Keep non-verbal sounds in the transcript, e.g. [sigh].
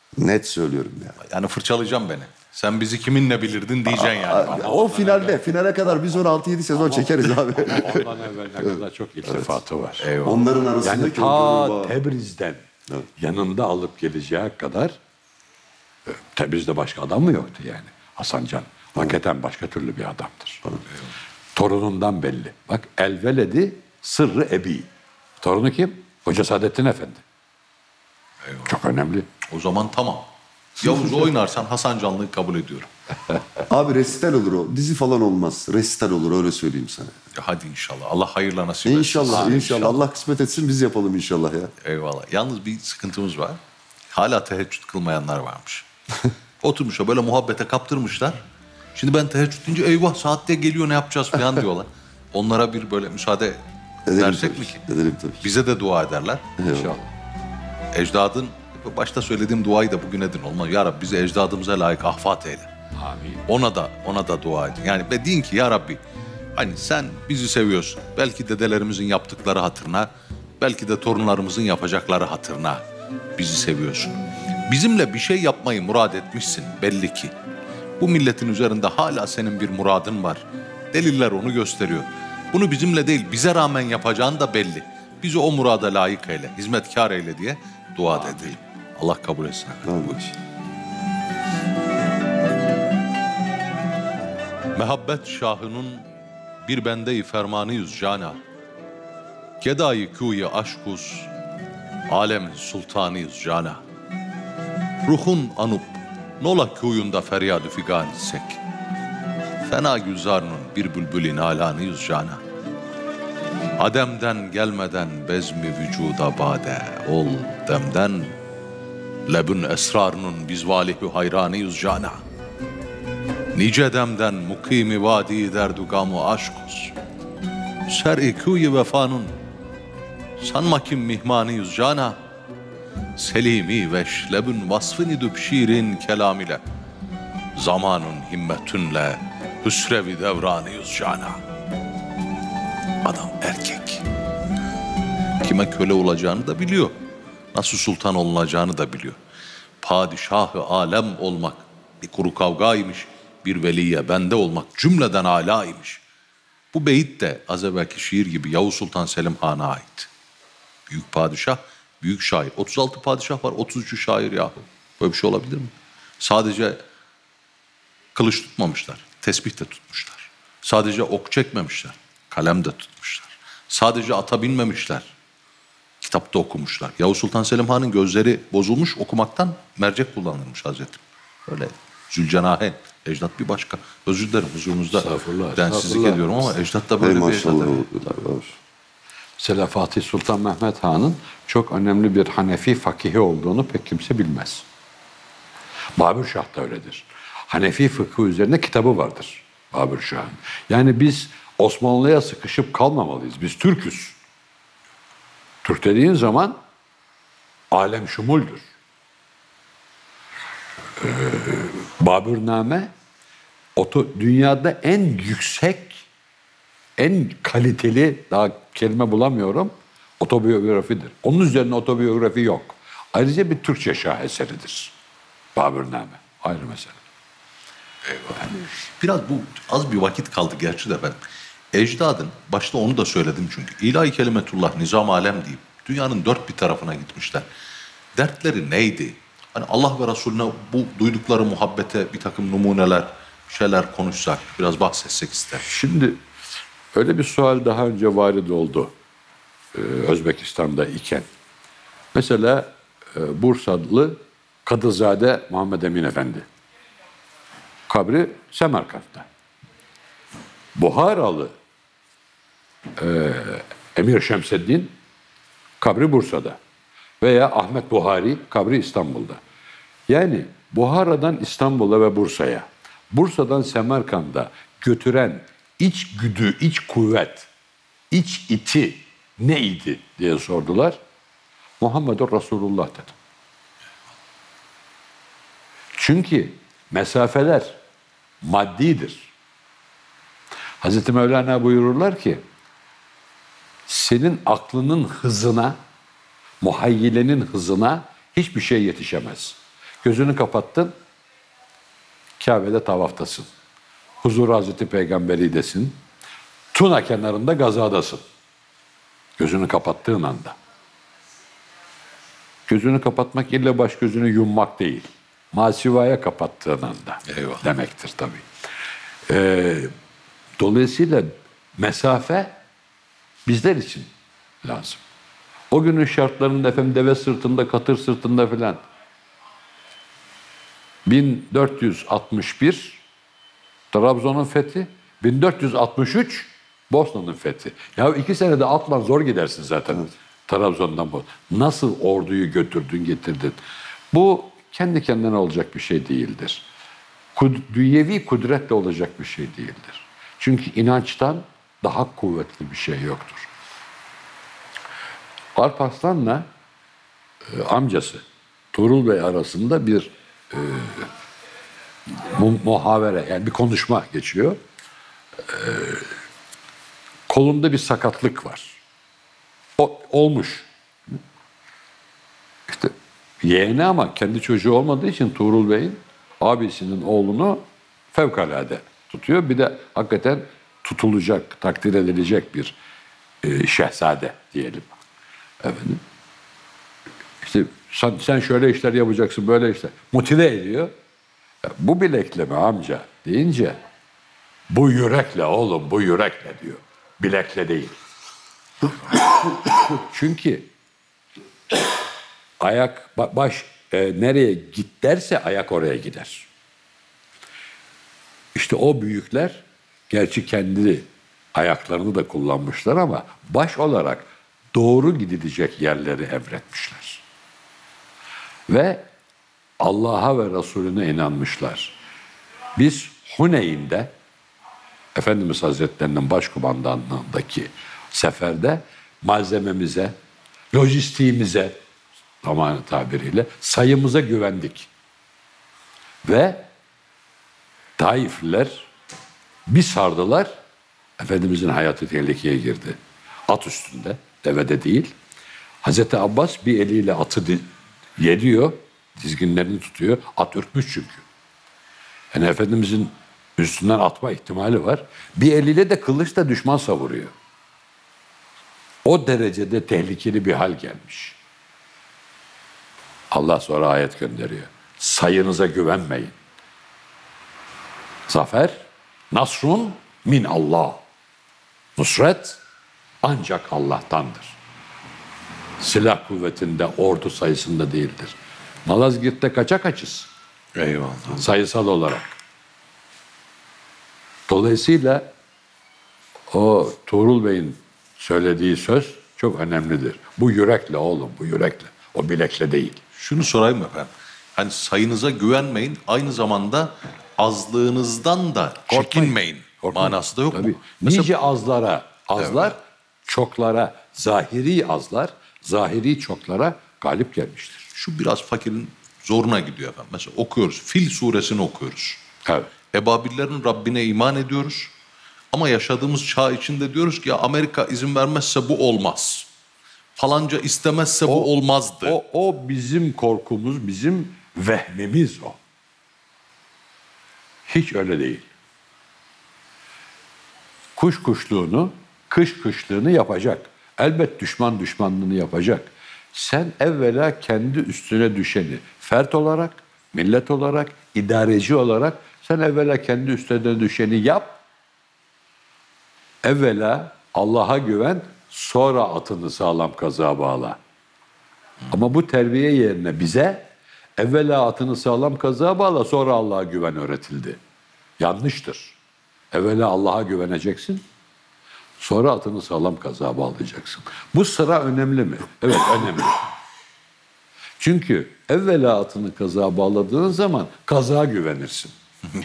Net söylüyorum yani. Yani fırçalayacağım beni. Sen bizi kiminle bilirdin diyeceksin yani. o finalde, finale kadar biz onu 6-7 sezon çekeriz abi. Ondan evvel [laughs] ne kadar çok iltifatı var. Onların Yani arasındaki o ta gönül bağı. Tebriz'den Evet. yanında alıp geleceği kadar e, Tebriz'de başka adam mı yoktu yani? Hasan Can. Hakikaten başka türlü bir adamdır. Torunundan belli. Bak Elveledi Sırrı Ebi. Torunu kim? Hoca Saadettin Efendi. Çok önemli. O zaman tamam. Yavuz'u oynarsan Hasan Canlı'yı kabul ediyorum. [laughs] Abi resital olur o. Dizi falan olmaz. Resital olur öyle söyleyeyim sana. Ya hadi inşallah. Allah hayırla nasip etsin. İnşallah, inşallah. Allah kısmet etsin biz yapalım inşallah ya. Eyvallah. Yalnız bir sıkıntımız var. Hala teheccüd kılmayanlar varmış. [laughs] Oturmuşlar böyle muhabbete kaptırmışlar. Şimdi ben teheccüd deyince eyvah saatte geliyor ne yapacağız falan diyorlar. [laughs] Onlara bir böyle müsaade Edelim tabii mi ki? Edelim tabii ki. Bize de dua ederler. İnşallah. Ecdadın başta söylediğim duayı da bugün edin olmaz. Ya Rabbi bizi ecdadımıza layık ahfat eyle. Amin. Ona da ona da dua edin. Yani ve deyin ki ya Rabbi hani sen bizi seviyorsun. Belki dedelerimizin yaptıkları hatırına, belki de torunlarımızın yapacakları hatırına bizi seviyorsun. Bizimle bir şey yapmayı murad etmişsin belli ki. Bu milletin üzerinde hala senin bir muradın var. Deliller onu gösteriyor. Bunu bizimle değil bize rağmen yapacağın da belli. Bizi o murada layık eyle, hizmetkar eyle diye dua edelim. Allah kabul etsin. Amin. Mehabbet şahının bir bende-i fermanıyız cana. Gedayı kuyu aşkus, alemin sultanıyız cana. Ruhun anup, nola kuyunda feryadı figan etsek. Fena güzarının bir bülbülin alanıyız cana. Ademden gelmeden bezmi vücuda bade ol demden. Lebün esrarının biz valihi hayranıyız cana. Nice demden mukimi vadi derdu gamu aşkus. Ser-i vefanın sanma kim mihmanıyız cana. Selimi ve şlebün vasfını düp şiirin kelam ile. Zamanın himmetünle hüsrevi devranıyız cana. Adam erkek. Kime köle olacağını da biliyor. Nasıl sultan olunacağını da biliyor. Padişahı alem olmak bir kuru kavgaymış. Bir veliye bende olmak cümleden alaymış. Bu beyit de az evvelki şiir gibi Yavuz Sultan Selim Han'a ait. Büyük padişah, büyük şair. 36 padişah var, 33'ü şair yahu. Böyle bir şey olabilir mi? Sadece kılıç tutmamışlar, tesbih de tutmuşlar. Sadece ok çekmemişler, kalem de tutmuşlar. Sadece ata binmemişler, kitapta okumuşlar. Yavuz Sultan Selim Han'ın gözleri bozulmuş okumaktan mercek kullanılmış Hazretim. Öyle Zülcenahe, ecdat bir başka. Özür dilerim huzurunuzda Estağfurullah, densizlik ediyorum ama ecdat da Ey böyle bir ecdat. Mesela Fatih Sultan Mehmet Han'ın çok önemli bir Hanefi fakihi olduğunu pek kimse bilmez. Babür Şah da öyledir. Hanefi fıkhı üzerine kitabı vardır Babür Şah'ın. Yani biz Osmanlı'ya sıkışıp kalmamalıyız. Biz Türk'üz. Türk dediğin zaman alem şumuldür. Ee, Babürname oto, dünyada en yüksek en kaliteli daha kelime bulamıyorum otobiyografidir. Onun üzerine otobiyografi yok. Ayrıca bir Türkçe şaheseridir. Babürname. Ayrı mesele. Biraz bu az bir vakit kaldı gerçi de ben. Ecdadın, başta onu da söyledim çünkü. İlahi kelimetullah, nizam alem deyip dünyanın dört bir tarafına gitmişler. Dertleri neydi? Hani Allah ve Resulüne bu duydukları muhabbete bir takım numuneler, şeyler konuşsak, biraz bahsetsek ister. Şimdi öyle bir sual daha önce varid oldu e, Özbekistan'da iken. Mesela e, Bursalı Kadızade Muhammed Emin Efendi. Kabri Semerkant'ta. Buharalı e, Emir Şemseddin kabri Bursa'da. Veya Ahmet Buhari kabri İstanbul'da. Yani Buhara'dan İstanbul'a ve Bursa'ya, Bursa'dan Semerkant'a götüren iç güdü, iç kuvvet, iç iti neydi diye sordular. Muhammedur Resulullah dedim. Çünkü mesafeler maddidir. Hazreti Mevlana buyururlar ki senin aklının hızına, muhayyilenin hızına hiçbir şey yetişemez. Gözünü kapattın, Kabe'de tavaftasın. Huzur Hazreti Peygamberi'desin. Tuna kenarında gazadasın. Gözünü kapattığın anda. Gözünü kapatmak illa baş gözünü yummak değil. Masivaya kapattığın anda Eyvallah. demektir tabii. Ee, dolayısıyla mesafe bizler için lazım. O günün şartlarında efendim deve sırtında, katır sırtında filan 1461 Trabzon'un fethi, 1463 Bosna'nın fethi. Ya iki senede atla zor gidersin zaten Trabzon'dan bu. Nasıl orduyu götürdün getirdin? Bu kendi kendine olacak bir şey değildir. Kud- dünyevi kudretle olacak bir şey değildir. Çünkü inançtan daha kuvvetli bir şey yoktur. Alparslan'la e, amcası Tuğrul Bey arasında bir e, mu- muhavere yani bir konuşma geçiyor. E, kolunda bir sakatlık var. O, olmuş. İşte yeğeni ama kendi çocuğu olmadığı için Tuğrul Bey'in abisinin oğlunu fevkalade tutuyor. Bir de hakikaten tutulacak, takdir edilecek bir e, şehzade diyelim. Efendim. İşte sen, sen şöyle işler yapacaksın, böyle işler. Motive ediyor. Bu bilekleme amca deyince bu yürekle oğlum, bu yürekle diyor. Bilekle değil. [coughs] Çünkü ayak ba- baş e, nereye git derse ayak oraya gider. İşte o büyükler gerçi kendi ayaklarını da kullanmışlar ama baş olarak doğru gidilecek yerleri emretmişler. Ve Allah'a ve Resulüne inanmışlar. Biz Huneyn'de Efendimiz Hazretlerinin başkumandanlığındaki seferde malzememize, lojistiğimize zamanı tabiriyle sayımıza güvendik. Ve Taifliler bir sardılar, Efendimizin hayatı tehlikeye girdi. At üstünde, devede değil. Hazreti Abbas bir eliyle atı di- yediyor, dizginlerini tutuyor. At ürkmüş çünkü. Yani Efendimizin üstünden atma ihtimali var. Bir eliyle de kılıçla düşman savuruyor. O derecede tehlikeli bir hal gelmiş. Allah sonra ayet gönderiyor. Sayınıza güvenmeyin. Zafer, nasrun min Allah. Nusret ancak Allah'tandır. Silah kuvvetinde, ordu sayısında değildir. Malazgirt'te kaça kaçız? Eyvallah. sayısal olarak. Dolayısıyla o Tuğrul Bey'in söylediği söz çok önemlidir. Bu yürekle oğlum, bu yürekle. O bilekle değil. Şunu sorayım efendim. Hani sayınıza güvenmeyin. Aynı zamanda azlığınızdan da çekinmeyin. Korkmayın. Manası da yok Tabii. mu? Mesela Nice azlara, azlar çoklara, zahiri azlar, zahiri çoklara galip gelmiştir. şu biraz fakirin zoruna gidiyor efendim. Mesela okuyoruz. Fil suresini okuyoruz. Evet. Ebabillerin Rabbine iman ediyoruz. Ama yaşadığımız çağ içinde diyoruz ki ya Amerika izin vermezse bu olmaz. Falanca istemezse bu olmazdı. O, o bizim korkumuz, bizim vehmimiz o. Hiç öyle değil. Kuş kuşluğunu, kış kışlığını yapacak. Elbet düşman düşmanlığını yapacak. Sen evvela kendi üstüne düşeni fert olarak, millet olarak, idareci olarak sen evvela kendi üstüne düşeni yap. Evvela Allah'a güven, sonra atını sağlam kazığa bağla. Ama bu terbiye yerine bize evvela atını sağlam kazığa bağla sonra Allah'a güven öğretildi. Yanlıştır. Evvela Allah'a güveneceksin. Sonra atını sağlam kazığa bağlayacaksın. Bu sıra önemli mi? Evet önemli. Çünkü evvela atını kazığa bağladığın zaman kazığa güvenirsin.